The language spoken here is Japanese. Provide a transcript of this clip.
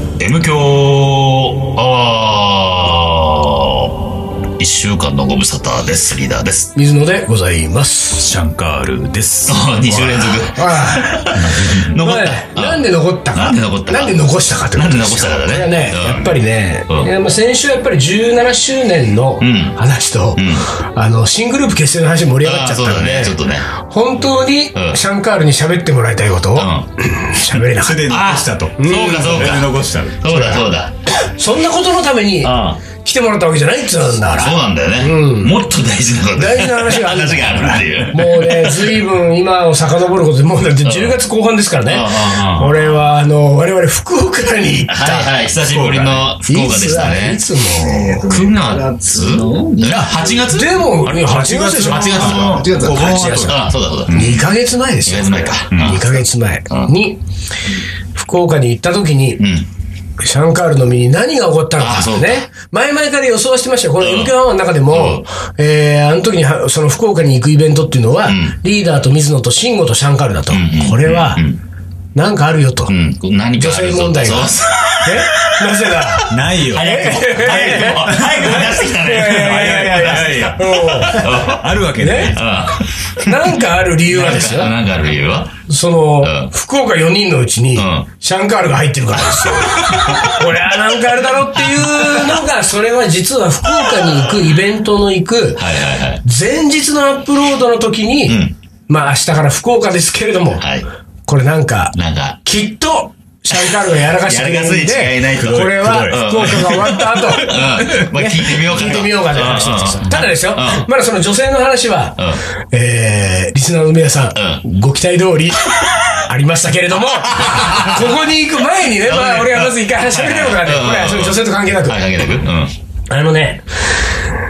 M 強アワー一週間のご無沙汰です。リーダーです。水野でございます。シャ ンカールです。あ2週連続。あ 残っあた。なんで残ったか。なんで残ったかなんで残したかってことですよなんで残したかだねこれはね、うんやっぱりね、ういんやまあ先週はやっぱり17周年のん話と、あの、新グループ結成の話盛り上がっちゃっそうただんでね。、ちょっとね。本当にんシャンカールに喋ってもらいたいことを喋、れなかすっでに残したと。あそうかそうかすでに残したと。そうだそうだ。た。そんなことのためにあ来てもらったわけじゃないっつうんだからそう。なんだよね。もっと大事なこと。大事な話がある話があるっていう。もう ね、ずいぶん今を遡ることで、もうだって10月後半ですからねうんうん。うん俺は、あの、我々福岡に行っはいた。はい、久しぶりの福岡でしたねい。つだいつも。 9月いや ?8 月でも、いや8月でしょ。 8月あか。違う違う8月あ、そうだそうだ。 2ヶ月前です2よ。月前か。 2ヶ月前に、福岡に行った時にう、ん。シャンカールの身に何が起こったのかあそうかね。前々から予想はしてましたよ。このうん MK1 の中でも、えーあの時には、その福岡に行くイベントっていうのは、んリーダーと水野と慎吾とシャンカールだと。これは、なんかあるよと。うんうん。何か女ある性ぞ問題が。そうそうえ なぜだな いよ。早くも、早くも、早く出してきたね。早いよ。あるわけね。うんなんかある理由はですよ。なんかある理由はその、うん福岡4人のうちに、んシャンカールが入ってるからですよ。これはなんかあるだろうっていうのが、それは実は福岡に行くイベントの行く、はいはいはい。前日のアップロードの時に、んまあ明日から福岡ですけれども、はい。これなんか、なんか、きっと、シャンカールがやらかしてくれるんやらかすに違いないで、とこれは黒い福岡が終わった後、うん。まあ聞いてみよう聞かと。いてみようかという話なんですよただですよ、うまだその女性の話は、えー、リスナーの皆さん、ご期待通り、ありましたけれど も、ここに行く前にね、まあ俺がまず一回話しかけてるからね、うんうんこれはその女性と関係なくは、い、かけてくうん。あのね、